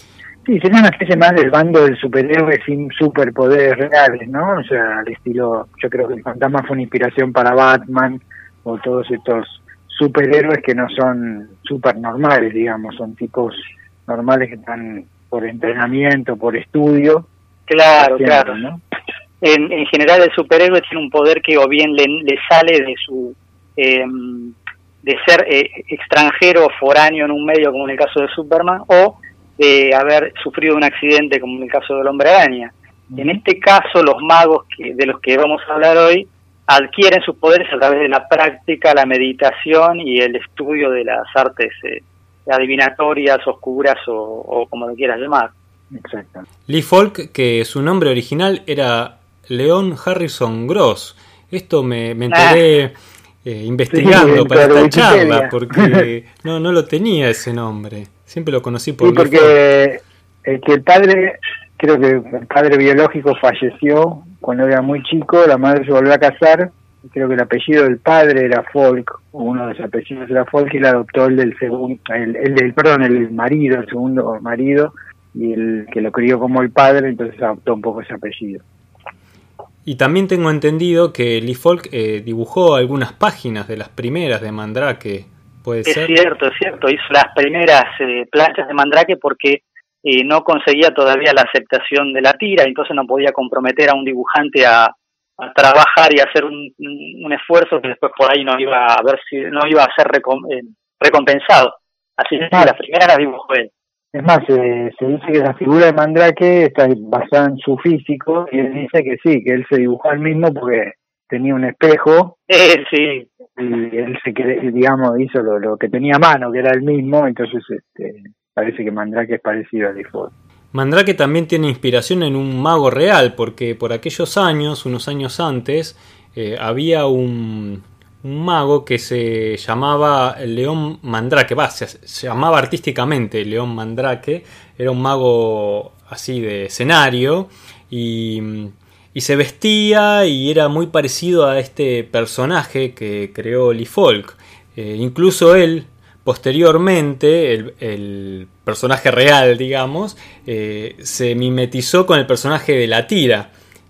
Sí, sería una especie más del bando del superhéroe sin superpoderes reales, ¿no? O sea, al estilo, yo creo que el fantasma fue una inspiración para Batman o todos estos superhéroes que no son super normales, digamos, son tipos normales que están por entrenamiento, por estudio. Claro, claro. ¿no? En, en, general el superhéroe tiene un poder que o bien le, le sale de su em, de ser eh, extranjero o foráneo en un medio como en el caso de Superman o de haber sufrido un accidente como en el caso del hombre araña. En este caso los magos que, de los que vamos a hablar hoy adquieren sus poderes a través de la práctica, la meditación y el estudio de las artes eh, adivinatorias, oscuras o, como lo quieras llamar. Exacto. Lee Folk, que su nombre original era León Harrison Gross. Esto me, me enteré ah. eh, investigando para esta charla, porque no, no lo tenía ese nombre. Siempre lo conocí por sí, porque el que el padre, creo que el padre biológico falleció cuando era muy chico, la madre se volvió a casar creo que el apellido del padre era Folk, uno de los apellidos era Folk, y le adoptó el del segundo, el, del, perdón, el marido, el segundo marido, y el que lo crió como el padre, entonces adoptó un poco ese apellido. Y también tengo entendido que Lee Folk eh, dibujó algunas páginas de las primeras de Mandrake, ¿puede ser? Es cierto, es cierto, hizo las primeras eh, planchas de Mandrake porque eh, no conseguía todavía la aceptación de la tira, entonces no podía comprometer a un dibujante a, a trabajar y hacer un, un, esfuerzo que después por ahí no iba a ver si no iba a ser eh, recompensado. Así que la primera la dibujó él. Es más, eh, se dice que la figura de Mandrake está basada en su físico y él dice que sí, que él se dibujó al mismo porque tenía un espejo. Eh, sí. Y él se digamos, hizo lo, lo que tenía a mano, que era el mismo, entonces este, parece que Mandrake es parecido a Default. Mandrake también tiene inspiración en un mago real, porque por aquellos años, unos años antes, eh, había un, mago que se llamaba León Mandrake, se, llamaba artísticamente León Mandrake, era un mago así de escenario y, se vestía y era muy parecido a este personaje que creó Lee Folk. Eh, incluso él, posteriormente, el, personaje real, digamos, eh, se mimetizó con el personaje de la tira.